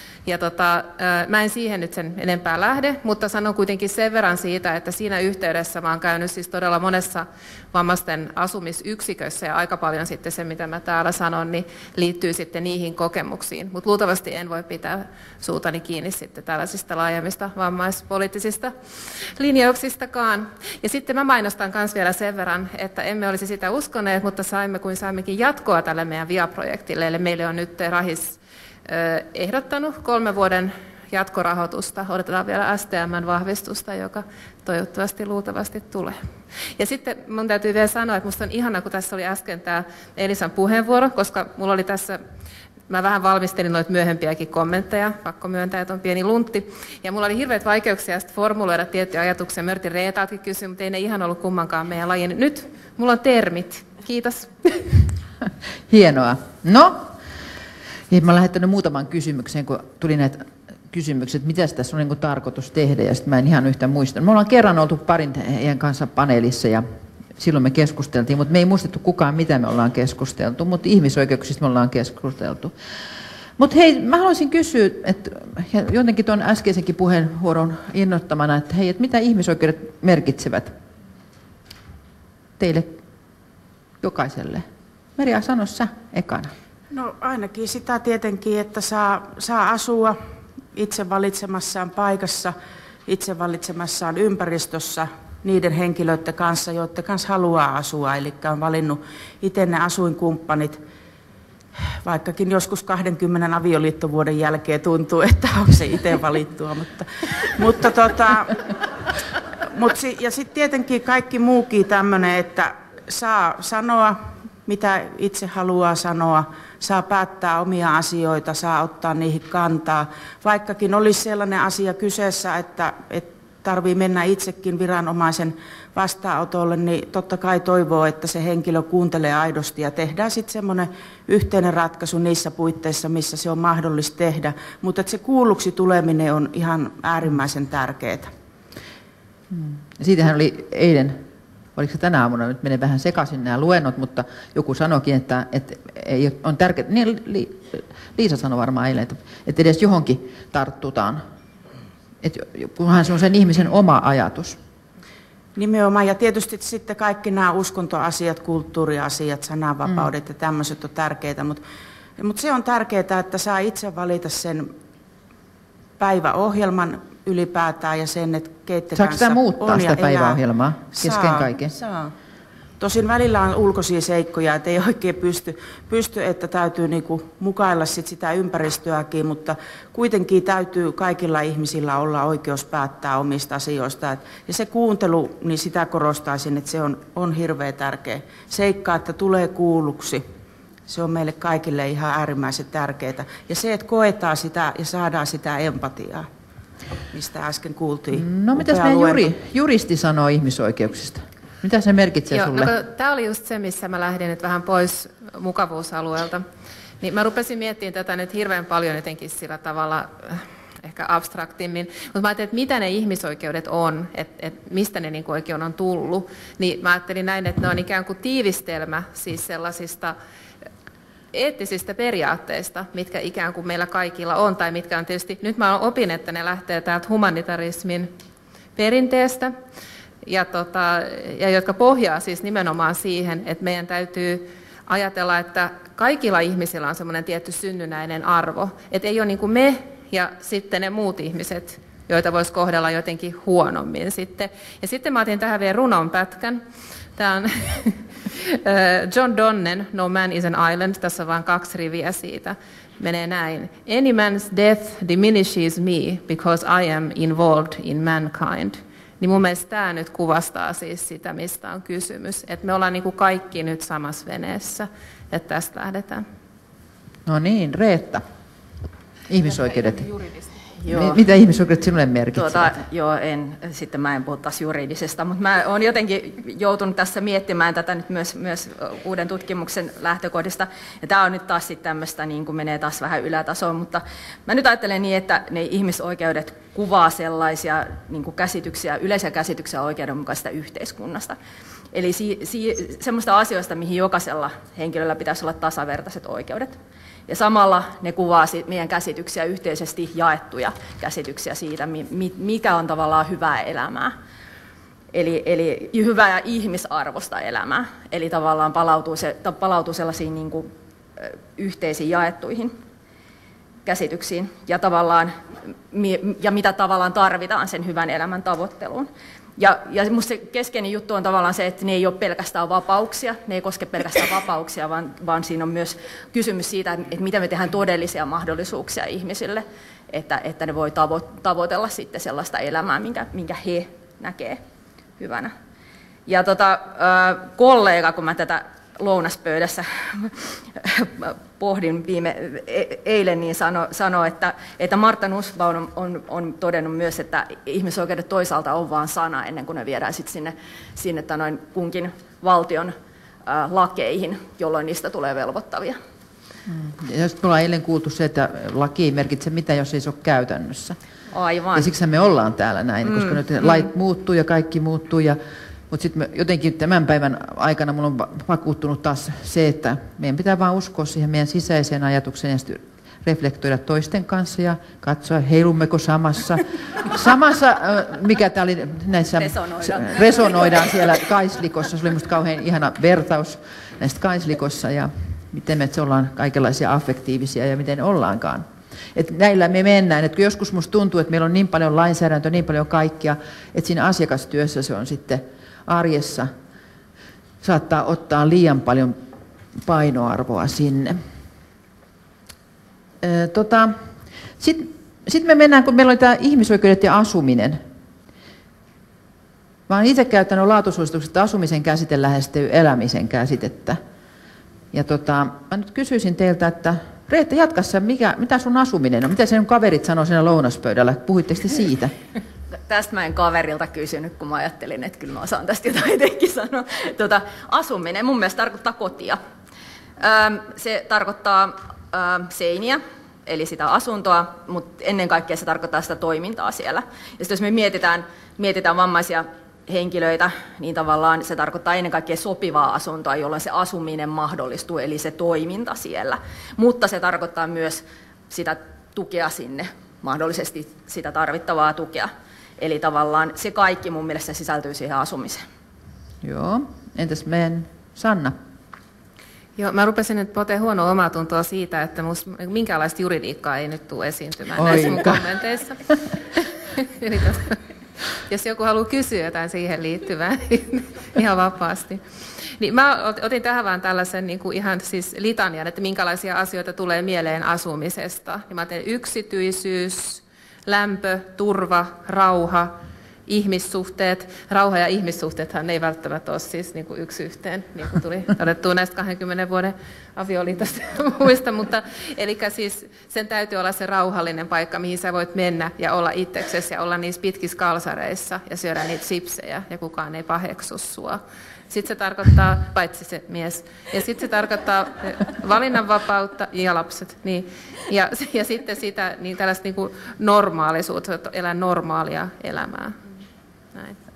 Ja tota, mä en siihen nyt sen enempää lähde, mutta sanon kuitenkin sen verran siitä, että siinä yhteydessä mä oon käynyt siis todella monessa vammaisten asumisyksikössä ja aika paljon sitten se, mitä mä täällä sanon, niin liittyy sitten niihin kokemuksiin. Mutta luultavasti en voi pitää suutani kiinni sitten tällaisista laajemmista vammaispoliittisista linjauksistakaan. Ja sitten mä mainostan myös vielä sen verran, että emme olisi sitä uskoneet, mutta saimme kuin saimmekin jatkoa tälle meidän VIA-projektille. Eli meille on nyt Rahis ehdottanut kolmen vuoden jatkorahoitusta. Odotetaan vielä STMn vahvistusta, joka toivottavasti luultavasti tulee. Ja sitten mun täytyy vielä sanoa, että minusta on ihana, kun tässä oli äsken tämä Elisan puheenvuoro, koska mulla oli tässä Mä vähän valmistelin noita myöhempiäkin kommentteja, pakko myöntää, että on pieni luntti. Ja mulla oli hirveät vaikeuksia formuloida tiettyjä ajatuksia. Mä yritin Reetaakin kysyä, mutta ei ne ihan ollut kummankaan meidän lajin. Nyt mulla on termit. Kiitos. Hienoa. No, niin mä olen lähettänyt muutaman kysymyksen, kun tuli näitä kysymykset, että mitä tässä on niin tarkoitus tehdä, ja sitten mä en ihan yhtä muista. Me ollaan kerran oltu parin heidän kanssa paneelissa, ja silloin me keskusteltiin, mutta me ei muistettu kukaan, mitä me ollaan keskusteltu, mutta ihmisoikeuksista me ollaan keskusteltu. Mutta hei, mä haluaisin kysyä, että jotenkin tuon äskeisenkin puheenvuoron innoittamana, että hei, että mitä ihmisoikeudet merkitsevät teille jokaiselle? Merja, sano sä ekana. No ainakin sitä tietenkin, että saa, saa asua itse valitsemassaan paikassa, itse valitsemassaan ympäristössä niiden henkilöiden kanssa, joiden kanssa haluaa asua. Eli on valinnut itse ne asuinkumppanit, vaikkakin joskus 20 avioliittovuoden jälkeen tuntuu, että on se itse valittua. Mutta, mutta tota, mut si, ja sitten tietenkin kaikki muukin tämmöinen, että saa sanoa, mitä itse haluaa sanoa, saa päättää omia asioita, saa ottaa niihin kantaa. Vaikkakin olisi sellainen asia kyseessä, että, että tarvii mennä itsekin viranomaisen vastaanotolle, niin totta kai toivoo, että se henkilö kuuntelee aidosti ja tehdään sitten semmoinen yhteinen ratkaisu niissä puitteissa, missä se on mahdollista tehdä. Mutta se kuulluksi tuleminen on ihan äärimmäisen tärkeää. Hmm. Siitähän oli eilen oliko se tänä aamuna, nyt menee vähän sekaisin nämä luennot, mutta joku sanoikin, että, että ei, on tärkeää, niin Liisa sanoi varmaan eilen, että, että edes johonkin tarttutaan, että kunhan se on sen ihmisen oma ajatus. Nimenomaan, ja tietysti sitten kaikki nämä uskontoasiat, kulttuuriasiat, sananvapaudet mm. ja tämmöiset on tärkeitä, mutta, mutta se on tärkeää, että saa itse valita sen päiväohjelman, ylipäätään ja sen, että keitten Saako kanssa muuttaa on sitä päiväohjelmaa kesken saa, kaiken? Saa. Tosin välillä on ulkoisia seikkoja, että ei oikein pysty, pysty että täytyy niinku mukailla sit sitä ympäristöäkin, mutta kuitenkin täytyy kaikilla ihmisillä olla oikeus päättää omista asioista. Et, ja se kuuntelu, niin sitä korostaisin, että se on, on hirveän tärkeä seikka, että tulee kuulluksi. Se on meille kaikille ihan äärimmäisen tärkeää. Ja se, että koetaan sitä ja saadaan sitä empatiaa mistä äsken kuultiin. No mitä meidän juri, juristi sanoo ihmisoikeuksista? Mitä se merkitsee Joo, sulle? No, tämä oli just se, missä mä lähdin nyt vähän pois mukavuusalueelta. Niin mä rupesin miettimään tätä nyt hirveän paljon jotenkin sillä tavalla äh, ehkä abstraktimmin, mutta mä ajattelin, että mitä ne ihmisoikeudet on, että, että mistä ne niin oikein on tullut, niin mä ajattelin näin, että ne on ikään kuin tiivistelmä siis sellaisista eettisistä periaatteista, mitkä ikään kuin meillä kaikilla on, tai mitkä on tietysti, nyt mä opin, että ne lähtee täältä humanitarismin perinteestä, ja, tota, ja jotka pohjaa siis nimenomaan siihen, että meidän täytyy ajatella, että kaikilla ihmisillä on semmoinen tietty synnynnäinen arvo, että ei ole niin kuin me ja sitten ne muut ihmiset, joita voisi kohdella jotenkin huonommin sitten. Ja sitten mä otin tähän vielä runon pätkän. Tämä on John Donnen, No Man is an Island, tässä on vain kaksi riviä siitä, menee näin. Any man's death diminishes me because I am involved in mankind. Niin mun mielestä tämä nyt kuvastaa siis sitä, mistä on kysymys. Että me ollaan niin kuin kaikki nyt samassa veneessä, että tästä lähdetään. No niin, Reetta. Ihmisoikeudet. Joo. Mitä ihmisoikeudet sinulle merkitsevät? Tuota, joo, en, sitten mä en puhu taas juridisesta, mutta mä olen jotenkin joutunut tässä miettimään tätä nyt myös, myös uuden tutkimuksen lähtökohdista. Ja tämä on nyt taas sitten tämmöistä, niin kuin menee taas vähän ylätasoon, mutta mä nyt ajattelen niin, että ne ihmisoikeudet kuvaa sellaisia niin kuin käsityksiä, yleisiä käsityksiä oikeudenmukaisesta yhteiskunnasta. Eli si, si, semmoista asioista, mihin jokaisella henkilöllä pitäisi olla tasavertaiset oikeudet. Ja samalla ne kuvaa meidän käsityksiä, yhteisesti jaettuja käsityksiä siitä, mikä on tavallaan hyvää elämää. Eli, eli hyvää ja ihmisarvosta elämää. Eli tavallaan palautuu, se, palautuu sellaisiin niin kuin, yhteisiin jaettuihin käsityksiin ja, tavallaan, ja mitä tavallaan tarvitaan sen hyvän elämän tavoitteluun. Ja, ja minusta se keskeinen juttu on tavallaan se, että ne ei ole pelkästään vapauksia, ne ei koske pelkästään vapauksia, vaan, vaan siinä on myös kysymys siitä, että miten me tehdään todellisia mahdollisuuksia ihmisille, että, että ne voi tavo, tavoitella sitten sellaista elämää, minkä, minkä he näkee hyvänä. Ja tota, kollega, kun mä tätä lounaspöydässä pohdin viime, e, eilen, niin sano, sano että, että Martta Nussbaum on, on, on todennut myös, että ihmisoikeudet toisaalta on vain sana ennen kuin ne viedään sit sinne, sinne noin kunkin valtion ää, lakeihin, jolloin niistä tulee velvoittavia. Mm. Ja me ollaan eilen kuultu se, että laki ei merkitse mitään, jos ei se ole käytännössä. Aivan. Ja siksi me ollaan täällä näin, mm, koska nyt mm. lait muuttuu ja kaikki muuttuu. Ja, mutta sitten jotenkin tämän päivän aikana mulla on vakuuttunut taas se, että meidän pitää vain uskoa siihen meidän sisäiseen ajatukseen ja reflektoida toisten kanssa ja katsoa, heilummeko samassa. Samassa, mikä tämä oli näissä, resonoidaan. resonoidaan siellä kaislikossa. Se oli minusta kauhean ihana vertaus näistä kaislikossa ja miten me ollaan kaikenlaisia affektiivisia ja miten ollaankaan. Et näillä me mennään. Et kun joskus musta tuntuu, että meillä on niin paljon lainsäädäntöä, niin paljon kaikkia, että siinä asiakastyössä se on sitten arjessa saattaa ottaa liian paljon painoarvoa sinne. Tota, Sitten sit me mennään, kun meillä on tämä ihmisoikeudet ja asuminen. Mä olen itse käyttänyt laatusuositukset asumisen käsite lähestyy elämisen käsitettä. Ja tota, mä nyt kysyisin teiltä, että Reetta, jatkassa, mikä, mitä sun asuminen on? Mitä sen kaverit sanoo siinä lounaspöydällä? Puhuitteko te siitä? Tästä mä en kaverilta kysynyt, kun mä ajattelin, että kyllä mä osaan tästä jotain itsekin sanoa. Tuota, asuminen mun mielestä tarkoittaa kotia. Se tarkoittaa seiniä, eli sitä asuntoa, mutta ennen kaikkea se tarkoittaa sitä toimintaa siellä. Ja jos me mietitään, mietitään vammaisia henkilöitä, niin tavallaan se tarkoittaa ennen kaikkea sopivaa asuntoa, jolloin se asuminen mahdollistuu, eli se toiminta siellä. Mutta se tarkoittaa myös sitä tukea sinne, mahdollisesti sitä tarvittavaa tukea. Eli tavallaan se kaikki mun mielestä sisältyy siihen asumiseen. Joo. Entäs meidän Sanna? Joo, mä rupesin nyt poteen huonoa omaa tuntoa siitä, että musta minkäänlaista juridiikkaa ei nyt tule esiintymään Oika. näissä mun kommenteissa. Eli tota, jos joku haluaa kysyä jotain siihen liittyvää, niin ihan vapaasti. Niin mä otin tähän vaan tällaisen niin kuin ihan siis litanian, että minkälaisia asioita tulee mieleen asumisesta. Niin mä teen yksityisyys, lämpö, turva, rauha, ihmissuhteet. Rauha ja ihmissuhteethan ei välttämättä ole siis niin kuin yksi yhteen, niin kuin tuli todettua näistä 20 vuoden avioliitosta muista, mutta eli siis sen täytyy olla se rauhallinen paikka, mihin sä voit mennä ja olla itseksesi ja olla niissä pitkissä kalsareissa ja syödä niitä sipsejä ja kukaan ei paheksu sua. Sitten se tarkoittaa, paitsi se mies, ja sitten se tarkoittaa eh, valinnanvapautta ja lapset. Niin. Ja, ja sitten sitä, niin tällaista niin kuin normaalisuutta, elää normaalia elämää. Näin.